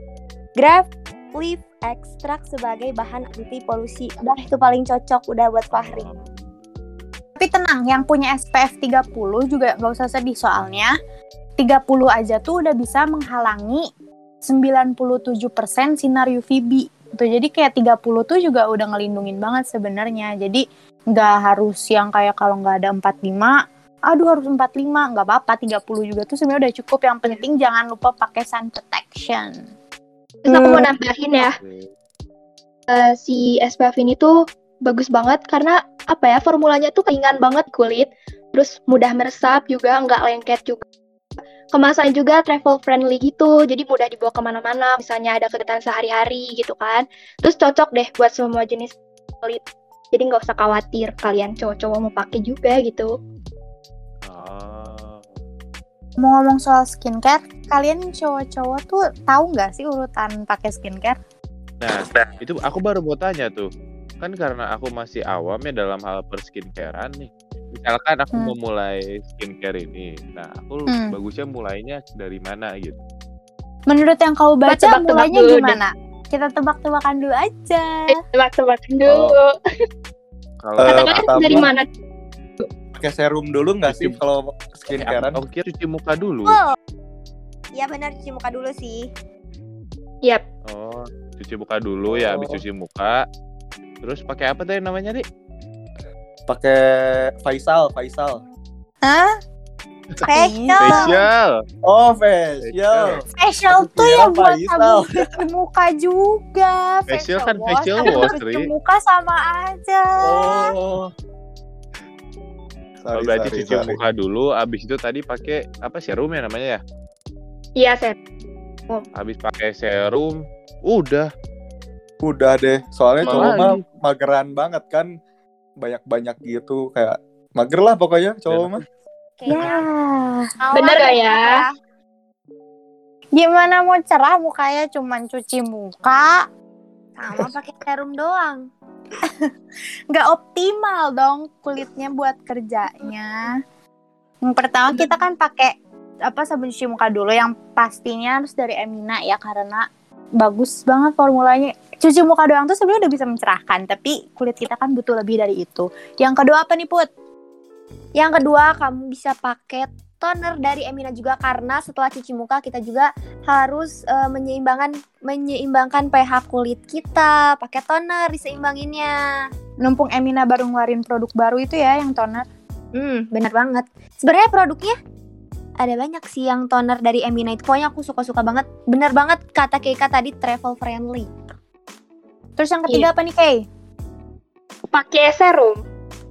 graft leaf extract sebagai bahan anti polusi. Udah itu paling cocok udah buat Fahri. Tapi tenang, yang punya SPF 30 juga nggak usah sedih soalnya 30 aja tuh udah bisa menghalangi 97% sinar UVB. Tuh, jadi kayak 30 tuh juga udah ngelindungin banget sebenarnya. Jadi nggak harus yang kayak kalau nggak ada 45, aduh harus 45, nggak apa-apa 30 juga tuh sebenarnya udah cukup. Yang penting jangan lupa pakai sun protection. Terus aku mau Hmm. nambahin ya, eh, si SPF ini tuh bagus banget karena apa ya formulanya tuh ringan banget kulit, terus mudah meresap juga, nggak lengket juga. Kemasan juga travel friendly gitu, jadi mudah dibawa ke mana-mana, misalnya ada kegiatan sehari-hari gitu kan. Terus cocok deh buat semua jenis kulit. Jadi nggak usah khawatir kalian cowok-cowok mau pakai juga gitu. Ah. Mau ngomong soal skincare, kalian cowok-cowok tuh tahu nggak sih urutan pakai skincare? Nah, itu aku baru mau tanya tuh. Kan karena aku masih awam ya dalam hal perskincarean nih. Misalkan aku Hmm. mau mulai skincare ini. Nah, aku Hmm. bagusnya mulainya dari mana gitu. Menurut yang kau baca tebak-tebak mulainya dulu deh. gimana? Kita tebak-tebakan dulu aja. Tebak-tebakan dulu. Kalau Eh, Katakan dari mana? Pakai serum dulu nggak sih Cuci- kalau skincarean? aku kira cuci muka dulu. Iya benar cuci muka dulu sih. Yap. Oh, cuci muka dulu ya, habis Oh. cuci muka. Terus pakai apa tadi namanya, Dik? Pakai Faisal, Faisal. Hah? Facial. Facial. Oh, facial. Facial tuh kira ya buat sabun cuci muka juga. Facial kan wash, facial wash, cuci Ri. muka sama aja. Oh. Oh, Sorry, berarti sorry, cuci sorry. muka dulu, habis itu tadi pakai apa serum ya namanya ya? Iya, Seth. Habis pakai serum, udah. Udah deh, soalnya cowok mah mageran banget kan. Banyak-banyak gitu kayak mager lah pokoknya cowok mah. Ya. Bener gak ya? Gimana mau cerah mukanya cuman cuci muka? Sama pakai serum doang. Nggak optimal dong kulitnya buat kerjanya. Yang pertama kita kan pakai apa sabun cuci muka dulu yang pastinya harus dari Emina ya karena bagus banget formulanya. Cuci muka doang tuh sebenarnya udah bisa mencerahkan, tapi kulit kita kan butuh lebih dari itu. Yang kedua apa nih Put? Yang kedua, kamu bisa pakai toner dari Emina juga karena setelah cuci muka kita juga harus eh, menyeimbangkan menyeimbangkan pH kulit kita pakai toner diseimbanginnya. Numpung Emina baru ngeluarin produk baru itu ya yang toner. Hmm, benar banget. Sebenarnya produknya ada banyak sih yang toner dari Emina itu. Pokoknya aku suka-suka banget. Bener banget kata Keika tadi travel friendly. Terus yang ketiga apa nih Kay? Pakai serum.